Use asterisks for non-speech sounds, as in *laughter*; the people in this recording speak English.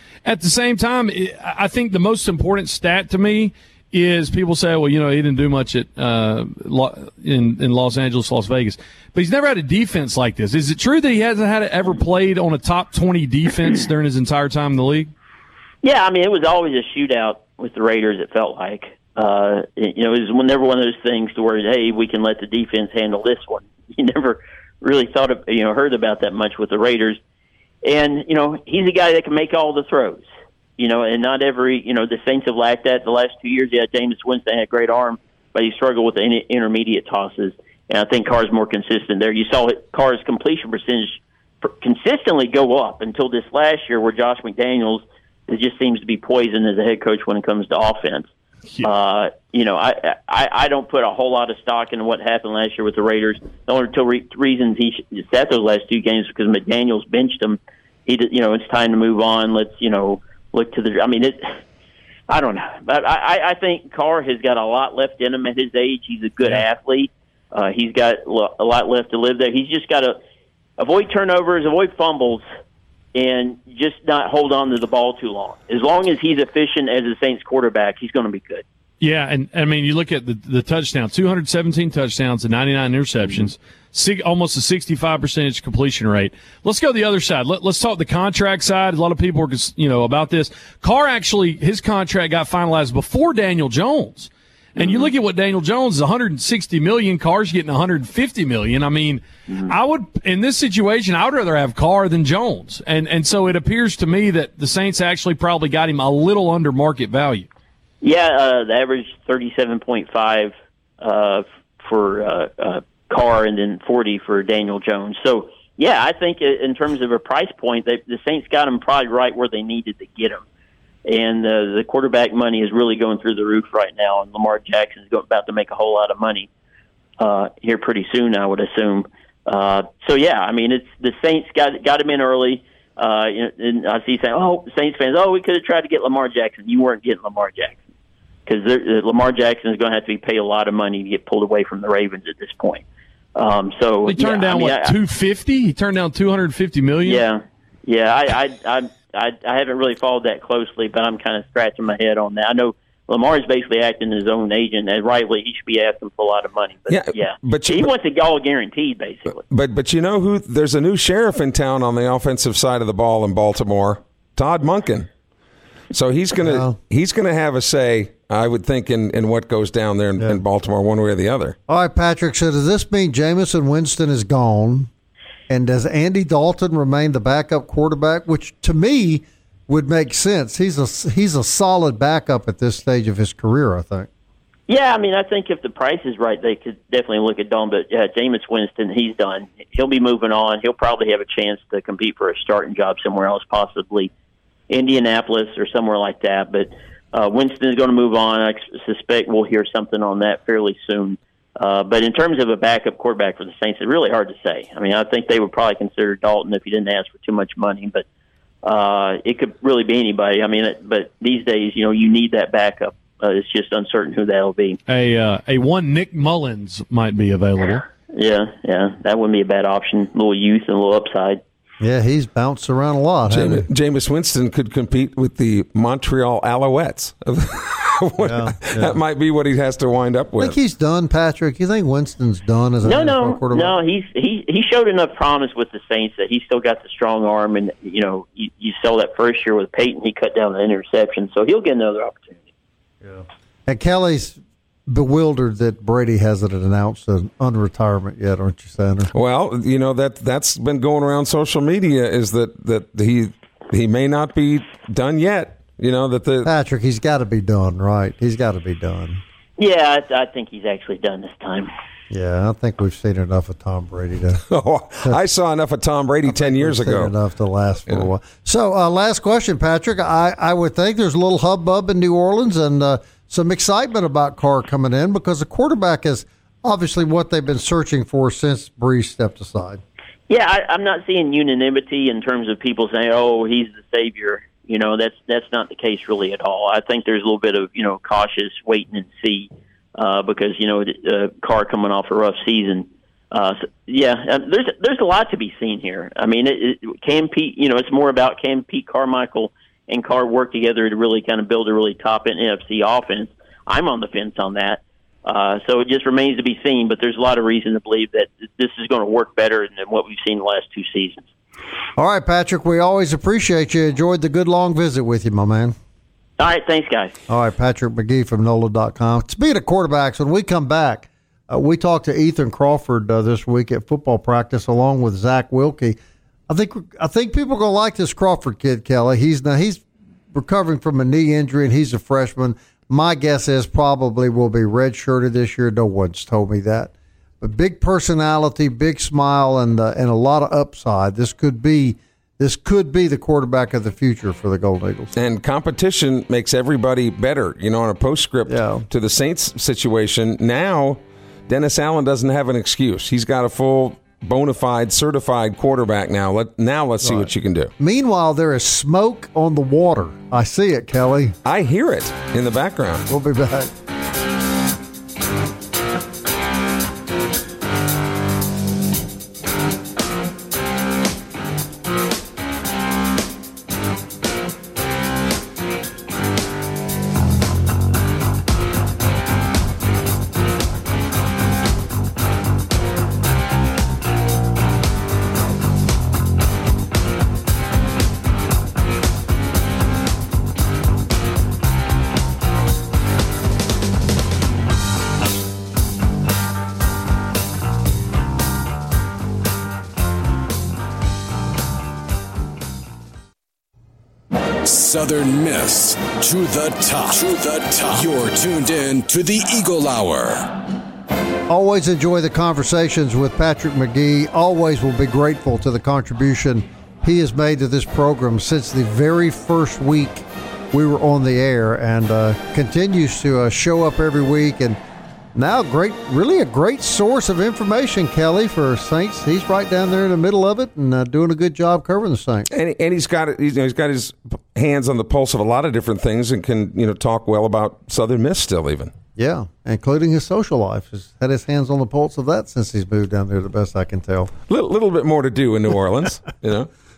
at the same time, I think the most important stat to me is people say, well, you know, he didn't do much at uh, in in Los Angeles, Las Vegas, but he's never had a defense like this. Is it true that he hasn't had it ever played on a top 20 defense during his entire time in the league? Yeah, I mean, it was always a shootout with the Raiders. It felt like, uh, you know, it was never one of those things to where, hey, we can let the defense handle this one. *laughs* You never really thought of, you know, heard about that much with the Raiders. And you know, he's a guy that can make all the throws. You know, and not every, you know, the Saints have lacked that the last two years. Yeah, Jameis Winston had a great arm, but he struggled with the in- intermediate tosses. And I think Carr's more consistent there. You saw Carr's completion percentage consistently go up until this last year, where Josh McDaniels it just seems to be poison as a head coach when it comes to offense. Uh, you know, I, I I don't put a whole lot of stock in what happened last year with the Raiders. The only two re- reasons he sh- sat those last two games because McDaniel's benched him. He, did, you know, it's time to move on. Let's you know look to the. I mean, it. I don't know, but I, I- I think Carr has got a lot left in him at his age. He's a good athlete. Uh, he's got a lot left to live there. He's just got to avoid turnovers, avoid fumbles, and just not hold on to the ball too long. As long as he's efficient as a Saints quarterback, he's going to be good. Yeah, and I mean, you look at the the touchdown, 217 touchdowns and 99 interceptions, almost a 65 percentage completion rate. Let's go the other side. Let, let's talk the contract side. A lot of people are, you know, about this. Carr actually, his contract got finalized before Daniel Jones. And you look at what Daniel Jones is 160 million, Carr's getting 150 million. I mean, I would in this situation, I would rather have Carr than Jones. And and so it appears to me that the Saints actually probably got him a little under market value. Yeah, uh, the average thirty-seven point five uh, for uh, uh, Carr, and then forty for Daniel Jones. So, yeah, I think in terms of a price point, they, the Saints got him probably right where they needed to get him. And uh, the quarterback money is really going through the roof right now, and Lamar Jackson is about to make a whole lot of money uh, here pretty soon, I would assume. Uh, so yeah, I mean, it's the Saints got got him in early. Uh, you know, and I see saying, "Oh, Saints fans, oh, we could have tried to get Lamar Jackson. You weren't getting Lamar Jackson because Lamar Jackson is going to have to be paid a lot of money to get pulled away from the Ravens at this point." Um, so He turned yeah, down I mean, what two fifty? He turned down two hundred fifty million. yeah, yeah. I, I, I, I, I haven't really followed that closely, but I'm kind of scratching my head on that. I know Lamar is basically acting as his own agent, and rightly he should be asking for a lot of money. But Yeah, yeah, but you- he but- wants it all guaranteed, basically. But but you know who? There's a new sheriff in town on the offensive side of the ball in Baltimore, Todd Monken. So he's gonna Yeah. he's gonna have a say, I would think, in, in what goes down there in, in Baltimore, one way or the other. All right, Patrick. So does this mean Jamison Winston is gone, and does Andy Dalton remain the backup quarterback? Which to me would make sense. He's a he's a solid backup at this stage of his career. I think. Yeah, I mean, I think if the price is right, they could definitely look at Dalton. But yeah, Jameis Winston, he's done. He'll be moving on. He'll probably have a chance to compete for a starting job somewhere else, possibly Indianapolis or somewhere like that. But uh, Winston is going to move on. I suspect we'll hear something on that fairly soon. Uh, but in terms of a backup quarterback for the Saints, it's really hard to say. I mean, I think they would probably consider Dalton if he didn't ask for too much money, but uh, it could really be anybody. I mean, it, but these days, you know, you need that backup. Uh, it's just uncertain who that'll be. A uh, a one Nick Mullens might be available. Yeah, yeah, that wouldn't be a bad option. A little youth and a little upside. Yeah, he's bounced around a lot. Jameis, Jameis Winston could compete with the Montreal Alouettes. *laughs* yeah, yeah. That might be what he has to wind up with. I think he's done, Patrick. You think Winston's done as a no, no, no? He's he he showed enough promise with the Saints that he's still got the strong arm, and you know you, you saw that first year with Payton, he cut down the interception, so he'll get another opportunity. Yeah, and Kelly's bewildered that Brady hasn't announced an unretirement yet, aren't you, Senator? Well, you know that that's been going around social media is that that he he may not be done yet. You know that the Patrick, he's got to be done, right? He's got to be done. Yeah, I, I think he's actually done this time. Yeah, I think we've seen enough of Tom Brady to. *laughs* oh, I saw enough of Tom Brady ten years ago. Enough to last for yeah. a while. So, uh, last question, Patrick. I, I would think there's a little hubbub in New Orleans and uh, some excitement about Carr coming in because the quarterback is obviously what they've been searching for since Brees stepped aside. Yeah, I, I'm not seeing unanimity in terms of people saying, "Oh, he's the savior." You know, that's that's not the case really at all. I think there's a little bit of you know cautious waiting and see uh, because you know uh, Carr coming off a rough season. Uh, so, yeah, uh, there's there's a lot to be seen here. I mean, it, it, can Pete, you know, it's more about can Pete Carmichael and Carr work together to really kind of build a really top end NFC offense. I'm on the fence on that. Uh, so it just remains to be seen, but there's a lot of reason to believe that this is going to work better than what we've seen the last two seasons. All right, Patrick, we always appreciate you. Enjoyed the good long visit with you, my man. All right, thanks, guys. All right, Patrick Magee from NOLA.com. Speaking of quarterbacks, when we come back, uh, we talked to Ethan Crawford uh, this week at football practice along with Zach Wilcke. I think I think people are going to like this Crawford kid, Kelly. He's now he's recovering from a knee injury and he's a freshman. My guess is probably will be redshirted this year. No one's told me that a big personality, big smile, and uh, and a lot of upside. This could be this could be the quarterback of the future for the Gold Eagles. And competition makes everybody better. You know, on a postscript yeah. to the Saints situation, now Dennis Allen doesn't have an excuse. He's got a full bona fide certified quarterback now. Let now let's see what you can do. Meanwhile, there is smoke on the water. I see it, Kelly. I hear it in the background. We'll be back. Top. To the top. You're tuned in to the Eagle Hour. Always enjoy the conversations with Patrick Magee. Always will be grateful to the contribution he has made to this program since the very first week we were on the air and uh, continues to uh, show up every week and now great really a great source of information kelly for saints. He's right down there in the middle of it and uh, doing a good job covering the saints. And, and he's got he's, he's got his hands on the pulse of a lot of different things and can you know talk well about southern miss still even. Yeah including his social life. He's had his hands on the pulse of that since he's moved down there the best i can tell. A little, little bit more to do in new orleans *laughs* you know.